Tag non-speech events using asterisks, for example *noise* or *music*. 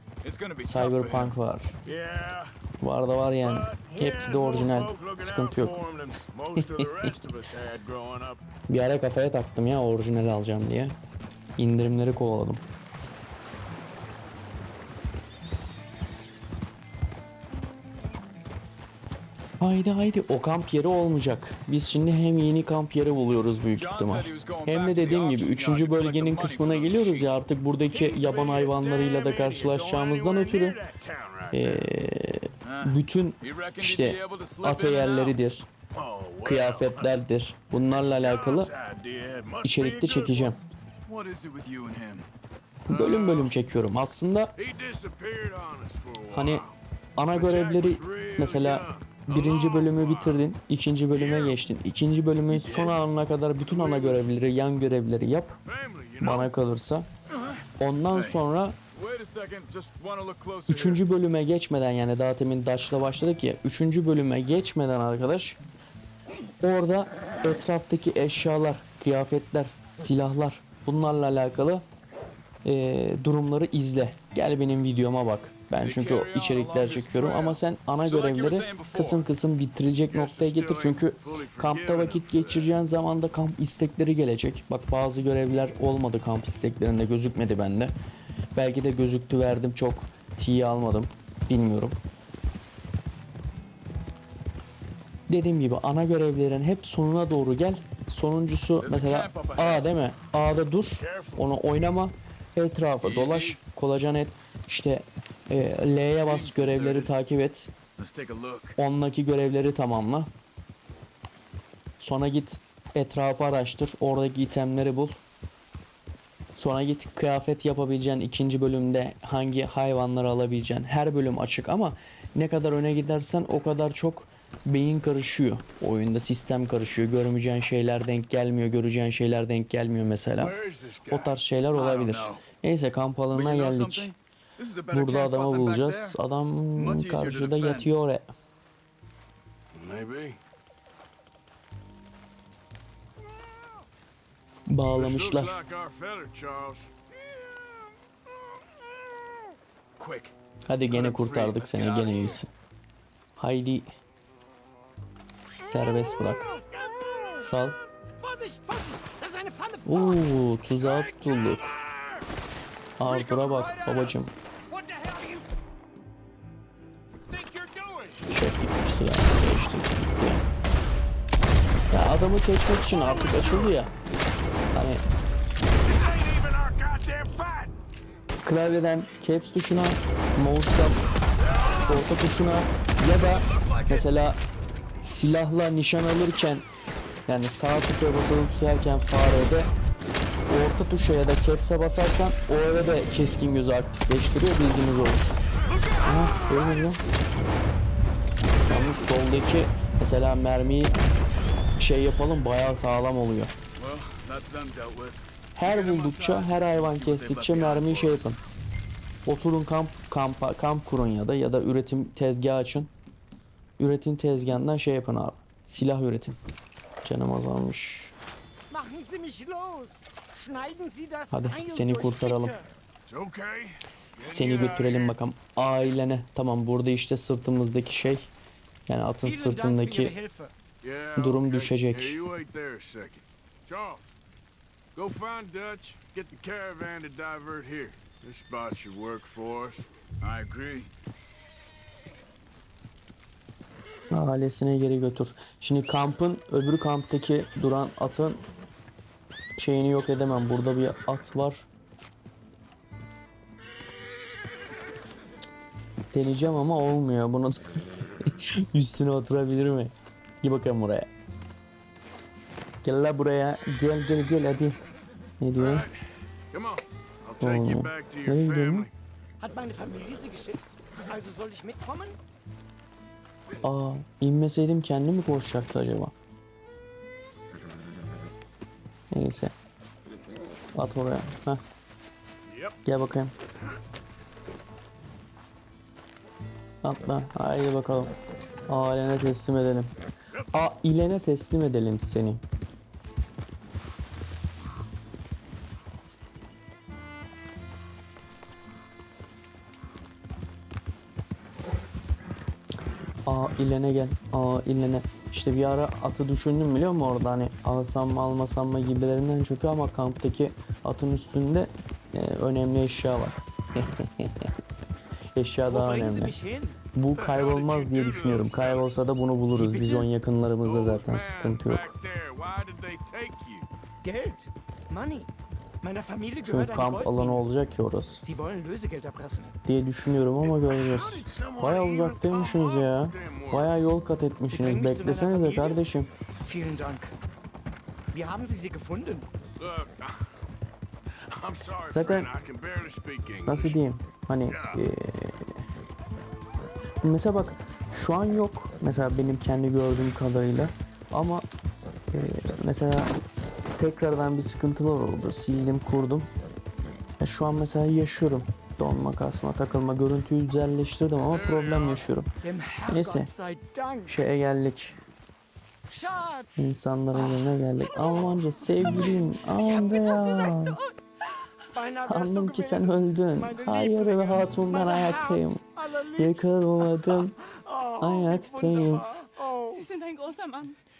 Cyberpunk var. Var da var yani. Hepsi de orijinal. Sıkıntı yok. *laughs* Bir ara kafaya taktım ya orijinal alacağım diye. İndirimleri kovaladım. Haydi haydi o kamp yeri olmayacak. Biz şimdi hem yeni kamp yeri buluyoruz büyük ihtimal. Hem de dediğim gibi auction yard 3. to collect the bölgenin kısmına geliyoruz ya artık buradaki yaban hayvanlarıyla da karşılaşacağımızdan ötürü Ah, bütün işte be able to slip ata in and out? yerleridir, now. Oh, kıyafetlerdir. Bunlarla alakalı içerikte çekeceğim. Bölüm bölüm çekiyorum. Aslında. Hani ana görevleri mesela birinci bölümü bitirdin, ikinci bölüme geçtin. İkinci bölümün son anına kadar bütün ana görevleri, yan görevleri yap. Bana kalırsa. Ondan sonra üçüncü bölüme geçmeden yani daha temin Dutch'la başladık ya. Üçüncü bölüme geçmeden arkadaş orada etraftaki eşyalar, kıyafetler, silahlar bunlarla alakalı eee, durumları izle. Gel benim videoma bak. Ben çünkü o içerikler çekiyorum ama sen ana görevleri kısım kısım bitirecek noktaya getir çünkü kampta vakit geçireceğin zaman da kamp istekleri gelecek. Bak bazı görevler olmadı kamp isteklerinde gözükmedi bende. Belki de gözüktü verdim çok tiye almadım. Bilmiyorum. Dediğim gibi ana görevlerin hep sonuna doğru gel. Sonuncusu mesela A değil mi? A'da dur. Onu oynama. Etrafa dolaş. Kolacan et. İşte e, L'ye bas görevleri takip et. Ondaki görevleri tamamla. Sonra git etrafı araştır. Oradaki itemleri bul. Sonra git kıyafet yapabileceğin ikinci bölümde hangi hayvanları alabileceğin. Her bölüm açık ama ne kadar öne gidersen o kadar çok beyin karışıyor. Oyunda sistem karışıyor. Görmeyeceğin şeyler denk gelmiyor. Göreceğin şeyler denk gelmiyor mesela. O tarz şeyler olabilir. Neyse kamp alanına geldik. Something? This is a better Burada adamı than back bulacağız. there. Adam Much easier to karşıda yatıyor. Bağlamışlar. looks like our feller, Charles. Quick. Hadi gene kurtardık seni gene iyisin. Haydi. Serbest bırak. Sal. Oo tuzağa tutulduk. Arthur'a bak babacım. Çek silah geçti. Ya adamı seçmek için artık açıldı ya. Hani klavyeden caps tuşuna, mouse'dan orta tuşuna ya da mesela silahla nişan alırken yani sağ tıkla basılı tutarken farede orta tuşa ya da caps'e basarsan o arada keskin gözü aktifleştiriyor bilginiz olsun. Aha öyle lan. Yalnız soldaki mesela mermiyi şey yapalım bayağı sağlam oluyor. Her buldukça, her hayvan kestikçe mermiyi şey yapın. Oturun kamp kampa kamp kurun ya da ya da üretim tezgahı açın. Üretim tezgahından şey yapın abi. Silah üretin. Canım azalmış. Hadi, seni kurtaralım. Seni götürelim bakalım. Ailene. Tamam burada işte sırtımızdaki şey. Yani atın sırtındaki durum düşecek. Go find Dutch. Get the caravan to divert here. This spot should work for us. I agree. ailesine geri götür. Şimdi kampın öbür kamptaki duran atın şeyini yok edemem. Burada bir at var. Deneyeceğim ama olmuyor. Bunu *laughs* üstüne oturabilir mi? Gel bakalım buraya. Gel la buraya. Gel gel gel hadi. Ne diyor? To Nereye gidiyorsun? Hat meine Familie Sie geschickt? Also soll ich mitkommen? Aa, inmeseydim kendi mi koşacaktı acaba? Neyse. At oraya. Heh. Gel bakayım. Atla. Haydi bakalım. Ailene teslim edelim. A ilene teslim edelim seni. A ilene gel. A ilene. İşte bir ara atı düşündüm biliyor musun orada hani alsam mı almasam mı gibilerinden çünkü ama kamptaki atın üstünde e, önemli eşya var. *laughs* eşya daha önemli. Bu kaybolmaz diye düşünüyorum. Kaybolsa da bunu buluruz. Bizon yakınlarımızda Those zaten sıkıntı yok. Çünkü kamp alanı olacak ki orası diye düşünüyorum ama göreceğiz. Baya uzaktaymışsınız ya. Baya yol kat etmişsiniz. Beklesenize kardeşim. Vielen Dank. Wie haben Sie sie gefunden? Look, I'm sorry, Zaten-. Nasıl diyeyim? Hani eee, mesela bak şu an yok. Mesela benim kendi gördüğüm kadarıyla. Ama eee, mesela tekrardan bir sıkıntılar oldu. Sildim, kurdum. Ya şu an mesela yaşıyorum. Donma, kasma, takılma, görüntüyü güzelleştirdim ama problem yaşıyorum. Neyse. Şeye geldik. İnsanların yanına geldik. Almanca sevgilim. Du Sandım ki sen öldün. Hayır ve hatundan ayaktayım. Yıkılmadım. Oh, *laughs* ayaktayım. Oh, Sie sind ein großer Mann.